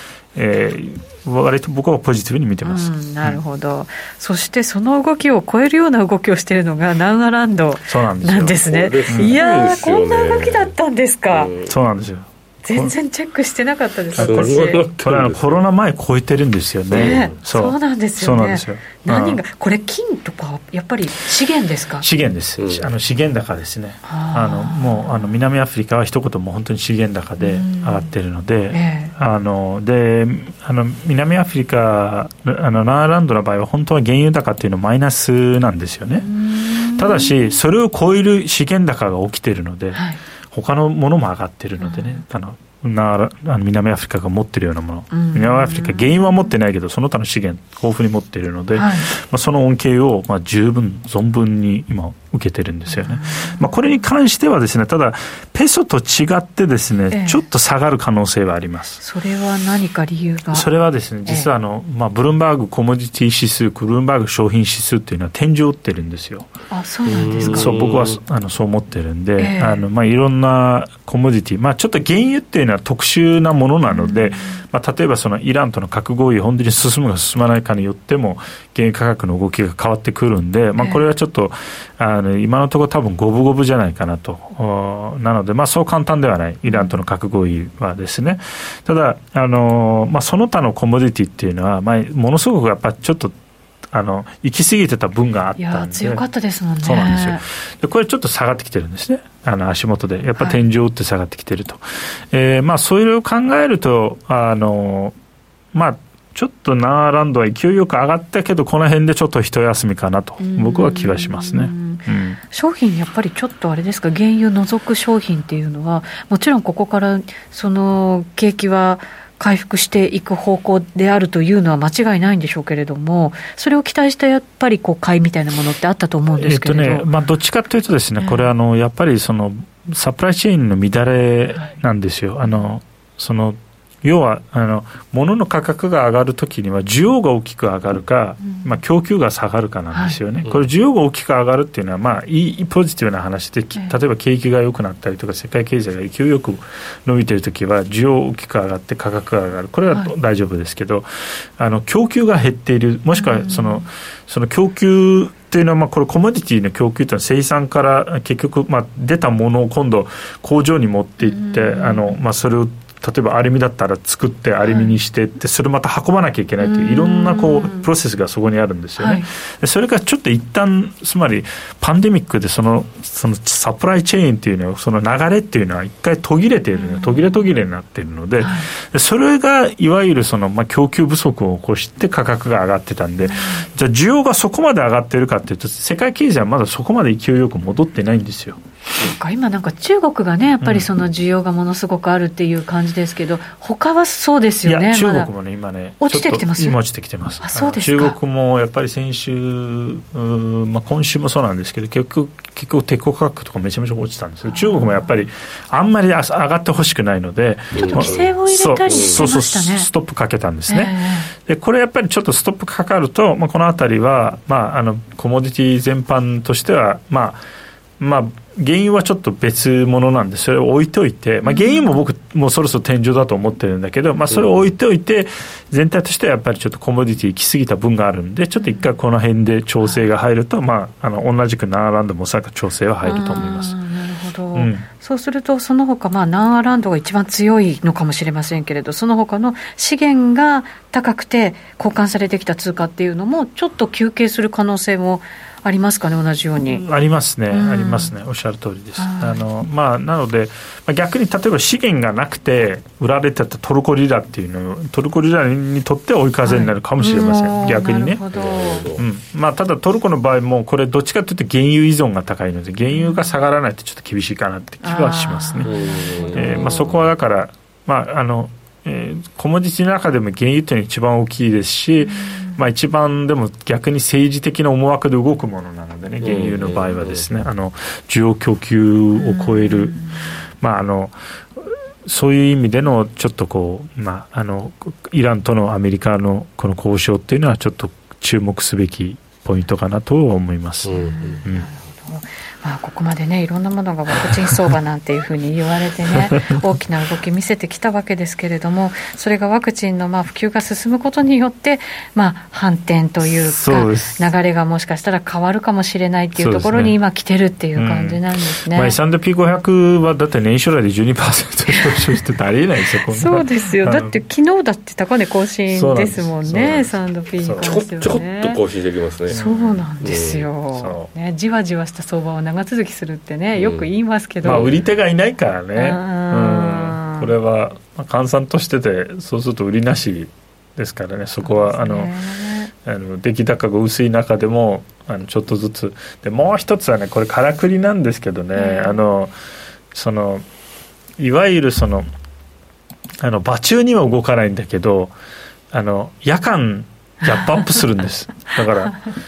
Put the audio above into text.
えー、割と僕はポジティブに見てます。うん、なるほど、そしてその動きを超えるような動きをしているのがナウアランドそうなんですね。これすごいいやこんな動きだったんですか、うん。そうなんですよ。全然チェックしてなかったです。これあのコロナ前超えてるんですよね。ね、そうなんですよね。何がうんこれ金とかやっぱり資源ですか？資源です、うんあの資源高ですね、あのもうあの南アフリカは一言も本当に資源高でうん上がってるので、ええあのであの南アフリカ、あのナーランドの場合は、本当は原油高っていうのはマイナスなんですよね。ただし、それを超える資源高が起きてるので、はい。他のものも上がってるのでね、あのなあの南アフリカが持ってるようなもの、うん。南アフリカ、原油は持ってないけど、その他の資源、豊富に持っているので、はい。まあ、その恩恵をまあ十分、存分に今、受けてるんですよね。まあ、これに関してはですね、ただ、ペソと違ってですね、ええちょっと下がる可能性はあります。それは何か理由が？それはですね、実はあの、まあ、ブルームバーグコモディティ指数、ブルームバーグ商品指数っていうのは天井を打ってるんですよ。あ、そうなんですか。そう僕はあのそう思ってるんで、ええあのまあ、いろんなコモディティ、まあ、ちょっと原油っていうのは特殊なものなので、まあ、例えばそのイランとの核合意、本当に進むか進まないかによっても、原油価格の動きが変わってくるんで、まあ、これはちょっと、あの今のところ、多分五分五分じゃないかなと、おなので、まあ、そう簡単ではない、イランとの核合意はですね、ただ、あのまあ、その他のコモディティっていうのは、まあ、ものすごくやっぱちょっと、あの行き過ぎてた分があったんで。強かったですもんね。そうなんですよ。で、これちょっと下がってきてるんですね。あの、足元で。やっぱ天井打って下がってきてると。えーまあ、そういうのを考えると、あの、まあ、ちょっとナーランドは勢いよく上がったけど、この辺でちょっと一休みかなと、僕は気がしますね。うんうん商品、やっぱりちょっとあれですか、原油除く商品っていうのは、もちろんここからその景気は回復していく方向であるというのは間違いないんでしょうけれども、それを期待したやっぱりこう買いみたいなものってあったと思うんですけれど、えっとね、まあ、どっちかというとですね、ええこれあの、やっぱりその、サプライチェーンの乱れなんですよ。あの、その、要はあの物の価格が上がるときには需要が大きく上がるか、うん、まあ、供給が下がるかなんですよね、はい、これ需要が大きく上がるっていうのは、まあ、いいポジティブな話で例えば景気が良くなったりとか世界経済が勢いよく伸びているときは需要大きく上がって価格が上がる。これは大丈夫ですけど、はい、あの供給が減っているもしくはそのうん、その供給というのは、まあ、これ、コモディティの供給というのは、生産から結局、まあ、出たものを今度、工場に持っていって、あのまあ、それを例えばアルミだったら作ってアルミにしてって、それまた運ばなきゃいけないといういろんなこうプロセスがそこにあるんですよね。それがちょっと一旦つまりパンデミックでそのそのサプライチェーンっていうのはその流れっていうのは一回途切れている途切れ途切れになっているので、それがいわゆるそのまあ供給不足を起こして価格が上がってたんで、じゃあ需要がそこまで上がってるかっていうと世界経済はまだそこまで勢いよく戻ってないんですよ。今なんか中国がねやっぱりその需要がものすごくあるっていう感じですけど、他はそうですよね中国もね今ね落ちてきてます？今落ちてきてます。あそうです中国もやっぱり先週、まあ、今週もそうなんですけど結局結局鉄鋼価格とかめちゃめちゃ落ちたんですよ。中国もやっぱりあんまり上がってほしくないのでちょっと規制を入れたりしましたね。そうそうストップかけたんですね、えー、でこれやっぱりちょっとストップかかると、まあ、この辺りは、まあ、あのコモディティ全般としてはまあまあ原油はちょっと別物なんで、それを置いといて、まあ、原油も僕、もうそろそろ天井だと思ってるんだけど、まあ、それを置いといて、全体としてはやっぱりちょっとコモディティ行き過ぎた分があるんで、ちょっと一回この辺で調整が入ると、まあ、あの同じくナーランドもおそらく調整は入ると思います。なるほど、うん、そうすると、その他まあナーランドが一番強いのかもしれませんけれど、その他の資源が高くて交換されてきた通貨っていうのも、ちょっと休憩する可能性もありますかね、同じように。ありますね、うん、ありますね、おっしゃる通りです。あのまあ、なので、まあ、逆に例えば資源がなくて売られてたトルコリラっていうのトルコリラにとって追い風になるかもしれません、はい、逆にね。うんまあ、ただ、トルコの場合も、これ、どっちかというと原油依存が高いので、原油が下がらないとちょっと厳しいかなって気はしますね。えーまあ、そこはだから、まああのえー、コモディティの中でも原油っていうのが一番大きいですし、まあ、一番でも逆に政治的な思惑で動くものなのでね、原油の場合はですね、あの需要供給を超える、まあ、あのそういう意味でのちょっとこう、まあ、あのイランとのアメリカのこの交渉っていうのは、ちょっと注目すべきポイントかなと思います。うん、うんまあ、ここまでねいろんなものがワクチン相場なんていうふうに言われてね 大きな動き見せてきたわけですけれどもそれがワクチンのまあ普及が進むことによって、まあ、反転というか流れがもしかしたら変わるかもしれないっていうところに今来てるっていう感じなんですね。うん。まあ、S&P500 はだって年初来で12%上昇してありえないですよそうですよ。だって昨日だって高値更新ですもんね S&P に関しては、ね、ちょこっと更新できますね。そうなんですよ、うん、ね、じわじわした相場を長続きするってね、よく言いますけど、まあ、売り手がいないからね、うん、これは換算としてて、そうすると売りなしですからね、そこは、あのあの出来高が薄い中でもあのちょっとずつ。でもう一つはねこれからくりなんですけどね、あのそのいわゆるそのあの場中には動かないんだけどあの夜間ギャップアップするんです。だから